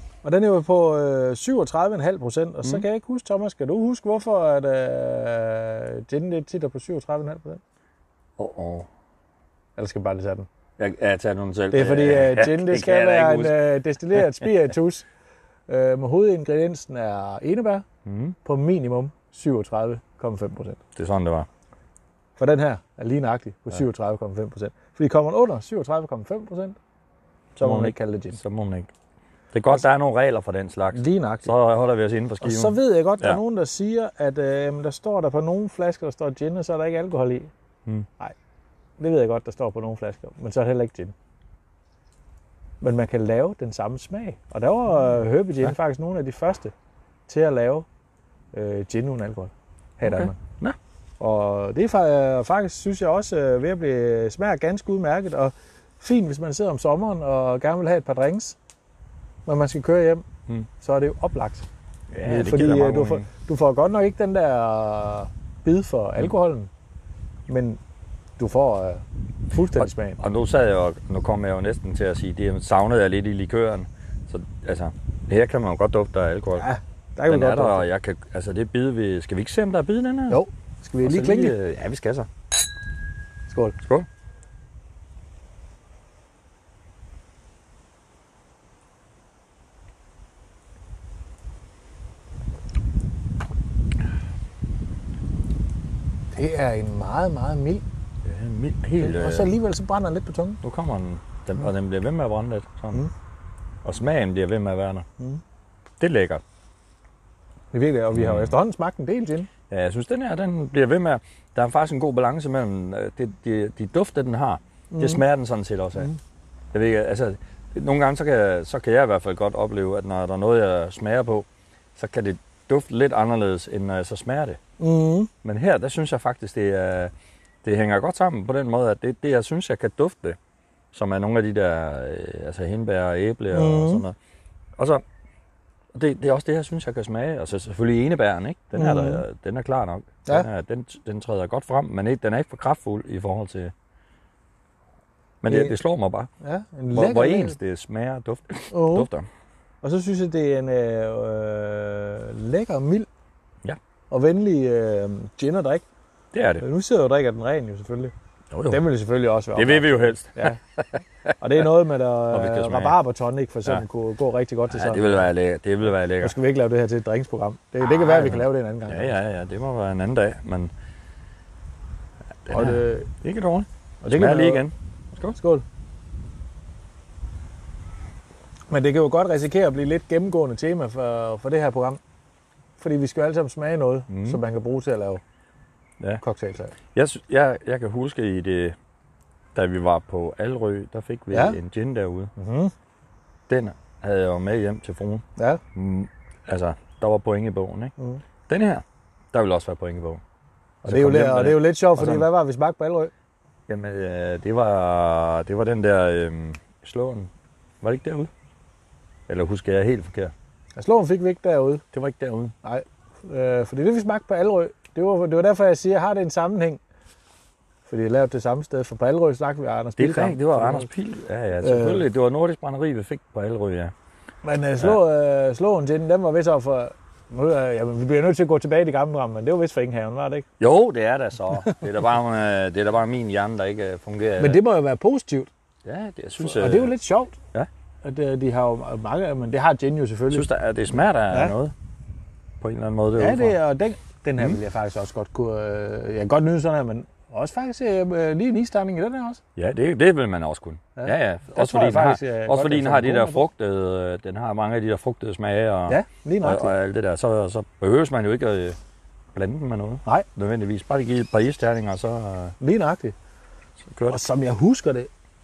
Og den er jo på øh, 37,5 procent, og så kan jeg ikke huske, Thomas, kan du huske, hvorfor at, øh, gin det tit er på 37,5 procent? Åh, oh, oh. Eller skal jeg bare lige tage den? Jeg, jeg tager den selv. Det er fordi, Øh, Ja, at gin det kan skal jeg da ikke være en huske. øh, destilleret spiritus. øh, med hovedingrediensen er enebær Mm. på minimum 37,5 procent. Det er sådan, det var. For den her er lige nøjagtig på 37,5 procent. Fordi kommer den under 37,5 procent, så må man ikke kalde det gin. Så må man ikke. Det er godt, der er nogle regler for den slags. Lige nøjagtigt. Så holder vi os inden for Og skiven. så ved jeg godt, der er Ja. nogen, der siger, at øh, jamen, der står der på nogle flasker, der står gin, og så er der ikke alkohol i. Mm. Nej, det ved jeg godt, der står på nogle flasker, men så er der heller ikke gin. Men man kan lave den samme smag. Og der var øh, Hmm. Herbie Gin ja. faktisk nogle af de første til at lave øh, gin uden alkohol her i Okay. Danmark. Nå. Og det er fa- øh, faktisk, synes jeg også, øh, ved at blive smager ganske udmærket, og fint, hvis man sidder om sommeren og gerne vil have et par drinks, men man skal køre hjem, Mm. så er det jo oplagt. ja, det fordi, giver øh, meget du, får, mening. du får godt nok ikke den der bid Mm. for alkoholen, men du får øh, fuldstændig smagen. Og nu sad jeg jo, nu kom jeg jo næsten til at sige, det savnede jeg lidt i likøren. Så altså, her kan man jo godt dufte der er alkohol. Ja, der kan den vi er godt der, der, og jeg kan, altså det bide vi, skal vi ikke se, om der er bide i den her? Jo, skal vi Og så lige klinke? øh, Ja, vi skal så. Skål. Skål. Det er en meget, meget mild. Ja, mild- helt, Og øh, så alligevel så brænder den lidt på tungen. nu kommer den, den, og den bliver ved med at brænde lidt. Sådan. Mm. Og smagen bliver ved med at være der. Mm. Det er lækkert. Det er virkelig, og vi har jo Mm. efterhånden smagt en del gin. Ja, jeg synes, den her, den bliver ved med at, der er faktisk en god balance mellem øh, det, de, de dufte, den har, mm. det smager den sådan set også af. Mm. Mm. Jeg ved ikke, altså, nogle gange, så kan, så kan jeg i hvert fald godt opleve, at når der er noget, jeg smager på, så kan det dufte lidt anderledes, end når jeg så smager det. Mm. Men her, der synes jeg faktisk, det, er, det hænger godt sammen på den måde, at det, det jeg synes, jeg kan dufte, som er nogle af de der øh, altså hindbær og æble og Mhm. sådan noget. Og så, og det, det er også det, jeg synes, jeg kan smage. Og så selvfølgelig enebæren, ikke? Den, er, der, den er klar nok. Mhm. Ja. Den, er, den, den træder godt frem, men ikke, den er ikke for kraftfuld i forhold til... Men det, Det- det slår mig bare, Ja, en hvor, lækker Mhm. hvor mild. ens det smager og duft, Åh. dufter. Og så synes jeg, det er en øh, øh, lækker, mild Ja. og venlig øh, gin at drikke. Det er Øh, det. Nu sidder jeg jo og drikker den ren jo selvfølgelig. Jo, Den vil jo selvfølgelig også være Det vil vi jo helst. Ja. Og det er noget med, at vi skal øh, smage. rabarber tonic for eksempel Ja. ja. kunne gå rigtig godt til Ja, sådan. det vil være lækkert. Det vil være Nu lækkert. skal vi ikke lave det her til et drinksprogram. Det, det kan være, at vi Ej, kan lave det en anden gang. Ja, ja, ja. Det må være en anden dag, men... Ja, den Og er- det, Ikke dårligt. Og det det kan kan lige man- igen. skål. Men det kan jo godt risikere at blive lidt gennemgående tema for, for det her program. Fordi vi skal jo alle sammen smage noget, Mm. mm. som man kan bruge til at lave Ja. ja. cocktails af. Jeg, sy- jeg, jeg kan huske i det, da vi var på Alrø, der fik vi ja. Ja. en gin derude. Mm-hmm. Den havde jeg jo med hjem til fruen. Ja. Mm, altså, der var point i bogen, ikke? Mm. Den her, der ville også være point i bogen. Og, det er, jo lidt, og det er jo lidt sjovt, Og fordi sådan- hvad var vi smagte på Allerød? Jamen, øh, det, var, det var den der øh, slåen. Var det ikke derude? Eller husker jeg helt forkert? Ja, slåen fik vi ikke derude. Det var ikke derude. Øh, fordi det, vi smagte på Allerød, det var, det var derfor, jeg siger, at har det en sammenhæng? Fordi jeg lavede det samme sted, for på Allerød snakkede vi Anders Det, er Bilkamp. rigtigt, det var Anders Pil. Ja, ja, selvfølgelig. Øh. Det var Nordisk Brænderi, vi fik på Alrø, ja. Men øh, slå, øh, slåen til den, den var vist over for... Nu, øh, jamen, vi bliver nødt til at gå tilbage i det gamle program, men det var vist for Ingenhaven, var det ikke? Jo, det er da så. Det er da bare, øh, det er da bare min hjerne, der ikke øh, fungerer. Men det må jo være positivt, Ja, det, jeg synes, øh, og det er jo lidt sjovt. Ja. At øh, de har jo mange, men det har Gin jo jeg selvfølgelig. synes, der er, det smager der ja. Ja. noget. På en eller anden måde. ja, derudefra. det er, og den, den her mm. vil jeg faktisk også godt kunne... Øh, jeg kan godt nyde sådan her, men også faktisk øh, lige en isterning i den her også. Ja, det, det vil man også kunne. Ja, Ja. ja. ja. tror Også fordi, jeg den har, faktisk, jeg godt, altså, også fordi jeg den får har en de god der med. frugtede, øh, den har mange af de der frugtede smage og, Ja, lige Ah. og, nøjagtigt. og, alt det der. Så, så behøves man jo ikke at øh, blande den med noget. Nej. Nødvendigvis. Bare give et par isterninger, og så, øh, Lige nøjagtigt. så kører Og det. som jeg husker det,